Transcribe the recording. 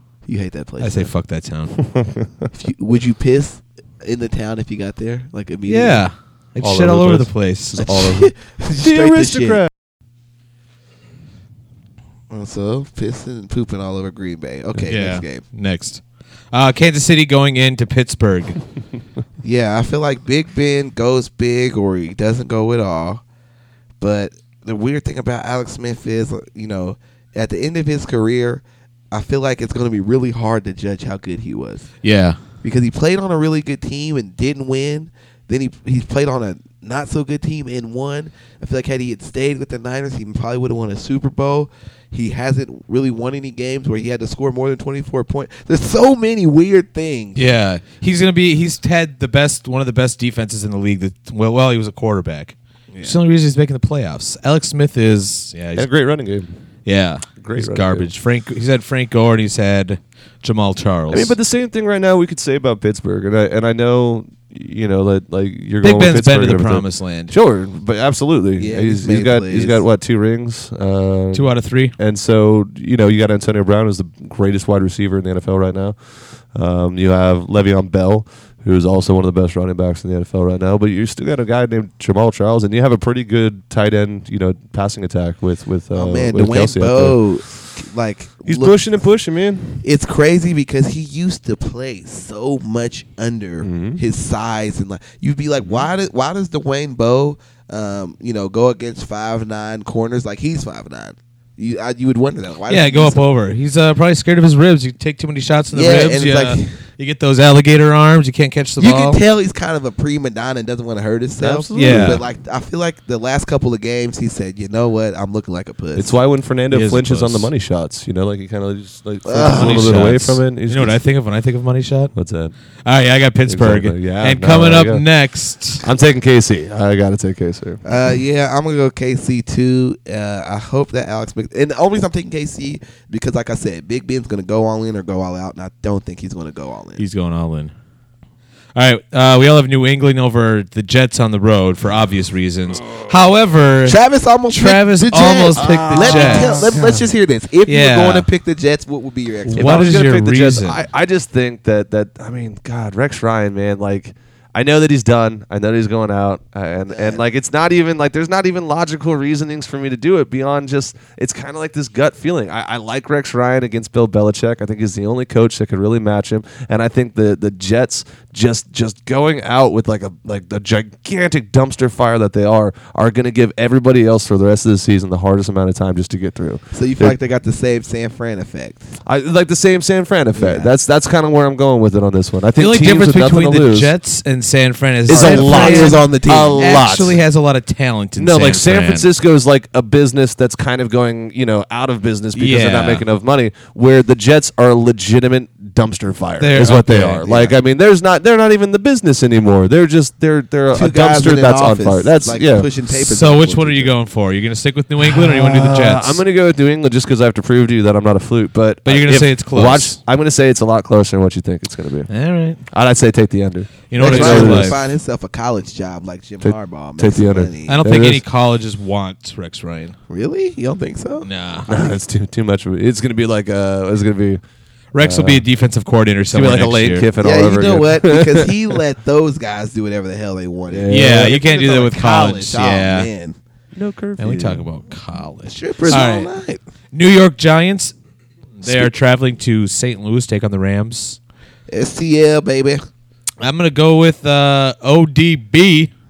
You hate that place. I say huh? fuck that town. If you- would you piss in the town if you got there? Like immediately? yeah. It's All shit over all the over the place. place. All over. Straight to shit. Uh, So pissing and pooping all over Green Bay. Okay, yeah. next game. Next. Uh, Kansas City going into Pittsburgh. Yeah, I feel like Big Ben goes big or he doesn't go at all. But the weird thing about Alex Smith is, uh, you know, at the end of his career, I feel like it's going to be really hard to judge how good he was yeah. because he played on a really good team and didn't win. Then he he played on a not so good team and won. I feel like had he had stayed with the Niners, he probably would have won a Super Bowl. He hasn't really won any games where he had to score more than twenty four points. There's so many weird things. Yeah, he's gonna be. He's had the best, one of the best defenses in the league. That well, well, he was a quarterback. It's the only reason he's making the playoffs. Alex Smith is yeah, And a he's, great running game. yeah, Great he's running garbage. Frank, he's had Frank Gore and he's had Jamal Charles. I mean, but the same thing right now we could say about Pittsburgh, and I and I know you know that like you're Big Ben's been going with to Pittsburgh and the everything. promised land. Sure, but absolutely. Yeah, he's he's, he's made got plays. he's got what two rings. Uh, Two out of three. And so, you know, you got Antonio Brown who's the greatest wide receiver in the NFL right now. Um, you have Le'Veon Bell, who's also one of the best running backs in the NFL right now. But you still got a guy named Jamal Charles, and you have a pretty good tight end, you know, passing attack with with uh, Oh man, with Dwayne Kelce out there. Bowe, like He's look, pushing and pushing, man. It's crazy because he used to play so much under Mhm. his size, and like you'd be like, why does why does Dwayne Bowe, um, you know, go against five nine corners like he's five nine? You I, you would wonder that. Why does yeah, he go do up so- over. He's uh, probably scared of his ribs. You take too many shots in the Yeah, and ribs. it's You, like- you get those alligator arms. You can't catch the You ball. can tell he's kind of a prima donna and doesn't want to hurt himself. Absolutely. Yeah. but like I feel like the last couple of games, he said, you know what, I'm looking like a puss. It's why when Fernando He is flinches close. on the money shots, you know, like he kind of just like flinches Ugh. a Money little bit away shots. from it. He's you know what I just- think of when I think of money shot? What's that? All right, I got Pittsburgh. Exactly, yeah, and no, coming there up you go. next, I'm taking KC. I gotta take KC. Uh, yeah, I'm gonna go KC too. Uh, I hope that Alex Mc- and the only reason I'm taking KC because, like I said, Big Ben's gonna go all in or go all out, and I don't think he's gonna go all in. He's going all in. All right, uh, we all have New England over the Jets on the road for obvious reasons. However, Travis almost Travis picked the almost Jets. picked the let Jets. Me tell, let, let's just hear this. If Yeah. you were going to pick the Jets, what would be your If expectation? What I was is gonna your pick the Jets, reason? I, I just think that that I mean, God, Rex Ryan, man, like I know that he's done. I know that he's going out, uh, and and like it's not even like there's not even logical reasonings for me to do it beyond just it's kind of like this gut feeling. I, I like Rex Ryan against Bill Belichick. I think he's the only coach that could really match him, and I think the the Jets just just going out with like a like the gigantic dumpster fire that they are are going to give everybody else for the rest of the season the hardest amount of time just to get through. So you They're- feel like they got the same San Fran effect? I like the same San Fran effect. Yeah. That's that's kind of where I'm going with it on this one. I the think only teams difference with nothing between to the lose. Jets and San Fran is, It's a San lot. Fran Players on the team. A lot. Actually, has a lot of talent in no, San like San Fran. Francisco is like a business that's kind of going, you know, out of business because they're Yeah. not making enough money. Where the Jets are a legitimate dumpster fire They're- is what they okay, are. yeah. Like I mean, there's not they're not even the business anymore. They're just they're they're Two a guys in dumpster an that's office, on fire. That's like yeah. pushing papers. So back which and one are forth. you going for? You're gonna stick with New England, or you want to do the Jets? Uh, I'm going to go with New England just because I have to prove to you that I'm not a flute. But But you're gonna if- say it's close. Watch, I'm going to say it's a lot closer than what you think it's going to be. All right. I'd I'd say take the under. You know what Next it's That's Ryan what like. would find himself a college job like Jim Take- Harbaugh. take the making under. money. I don't There think it any is. colleges want Rex Ryan. Really? You don't think so? Nah. That's too too much. Of it. It's going to be like uh, it's going to be it's Rex will be a defensive coordinator going to Uh, be somewhere like a next late year. Kiffin all Yeah, over you know what? again. Because he let those guys do whatever the hell they wanted. Yeah, you can't do that with college, Oh, yeah. man. no curve. And we talk about college. Strippers All all right. night. New York Giants. They are traveling to St. Louis, take on the Rams. STL, baby. I'm gonna go with uh, ODB.